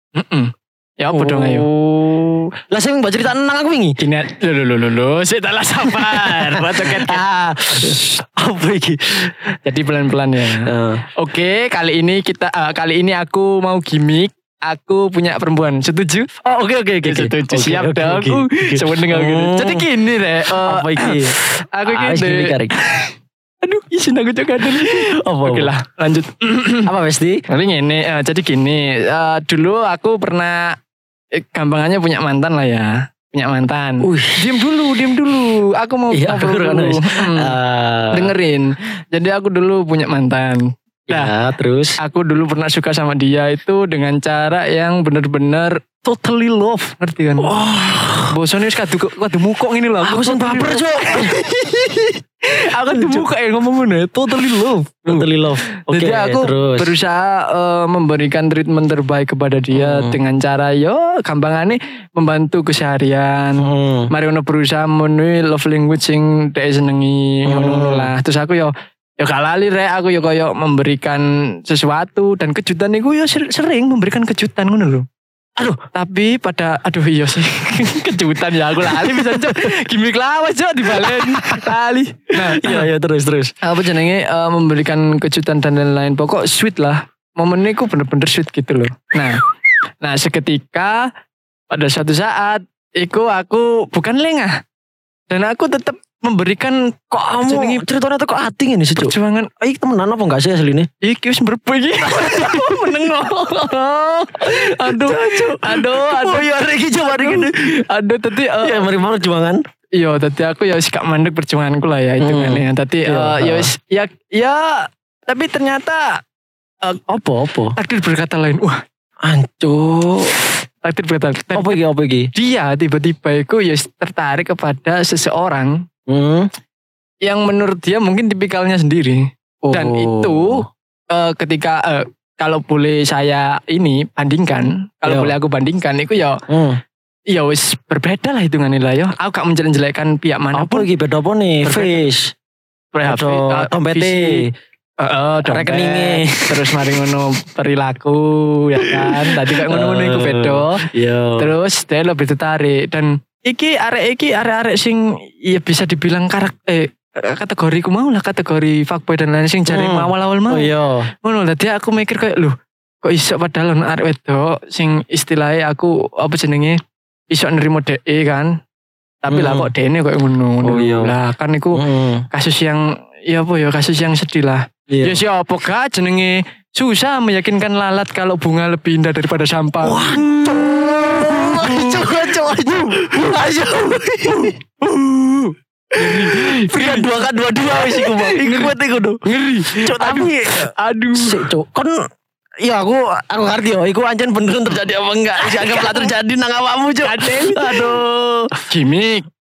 Heeh. Ya apa dong ayo? Oh. Lah sing mbak cerita nang aku wingi. Gini lo lo lo lo lo, saya tak sabar. Baca ket. Ah. Apa iki? Jadi pelan-pelan ya. Oke, kali ini kita eh, kali ini aku mau gimmick. Aku punya perempuan. Setuju? Oh, oke oke oke. oke. Setuju. Oke, Siap oke, dong. oke, Uh, oke. seweneng aku gini. Hmm. Jadi gini deh. eh, apa iki? aku Ah, wis gini. dipikir iki. Aduh, isin aku juga ada. Apa? Oke lah, lanjut. Mm. Apa Besti? Tapi gini, eh, jadi gini. eh, dulu aku pernah eh, gampangannya punya mantan lah ya. Punya mantan. Wih. Diam dulu, diam dulu. Aku mau Iya, aku ngobrol kan, wis. Hmm. Eh, dengerin. Jadi aku dulu punya mantan. Ya, terus Aku dulu pernah suka sama dia itu dengan cara yang bener-bener totally love, ngerti kan? Wah, Bosannya wis kadu kadu mukok ini lah. aku sing baper, Cuk. Aku tuh muka yang ngomong ngono, ya, totally love. Totally love. Oke, Jadi aku terus. berusaha eh, memberikan treatment terbaik kepada dia Hmm. dengan cara yo gampangannya membantu keseharian. Hmm. Mariono berusaha memenuhi love language sing dhek senengi Hmm. ngono lah. Terus aku yo yo gak lali rek aku yo koyo memberikan sesuatu dan kejutan niku yo ser- sering memberikan kejutan ngono lho. Aduh, tapi pada aduh iya sih kejutan ya aku lali bisa cok gimmick lawas cok dibalen lali. Nah, Iya, iya, terus terus. apa jenenge eh, memberikan kejutan dan lain-lain pokok sweet lah momennya ku bener-bener sweet gitu loh nah nah seketika pada suatu saat iku aku bukan lengah dan aku tetap memberikan Kok Jenengi- kamu ceritanya tuh kok ating ini sih, Cuk? perjuangan Iki temenan apa enggak sih asline? iki wis berbagi menengok aduh aduh aduh iya, iki coba aduh aduh tadi eh, Ya, mari mari juangan. Iya, tadi aku ya wis gak mandek perjuanganku lah ya itu Hmm. kan ya. Tadi Iya, eh, ya ah. wis ya ya tapi ternyata Apa apa? takdir berkata lain. Wah, Ancuk. takdir berkata lain. Dan Apa iki apa iki? dia tiba-tiba itu ya tertarik kepada seseorang Hmm. yang menurut dia mungkin tipikalnya sendiri. Oh. Dan itu eh, ketika eh, kalau boleh saya ini bandingkan, kalau Yo. boleh aku bandingkan itu ya Hmm. ya wis berbeda lah hitungannya lah ya. Aku gak menjelek-jelekan pihak apa gitu? Ya, manapun. iki beda apa nih? Berbeda. Face, Eh, ada visi- tompete, Heeh, dompet, Rekeninge. terus mari ngono perilaku ya kan. Tadi kayak ngono-ngono iku Eh. beda. yo. Terus dia lebih tertarik dan iki arek iki arek-arek sing ya bisa dibilang karak eh kategori ku mau lah kategori fuckboy dan lain sing jaring Hmm. awal-awal mau. Oh Ngono yo. dadi aku mikir kayak loh kok iso padahal ono arek wedok sing istilahnya aku apa jenenge iso nerimo dhek kan. Tapi lah Hmm. kok dene kok ngono ngono. Oh, iya. Lah kan iku Hmm. Iya. kasus yang ya apa ya kasus yang sedih lah. Ya Yo. siapa kah jenenge susah meyakinkan lalat kalau bunga lebih indah daripada sampah. Coba coba coba. Ayo. Pria dua kan dua dua wis iku, Bang. Iku kuat iku do. Ngeri. Cok tapi Aduh. Sik, Cuk. Kon Iya aku aku ngerti yo, iku anjen beneran terjadi apa enggak? Dianggap lah terjadi nang awakmu, Cuk. Aduh. Gimik.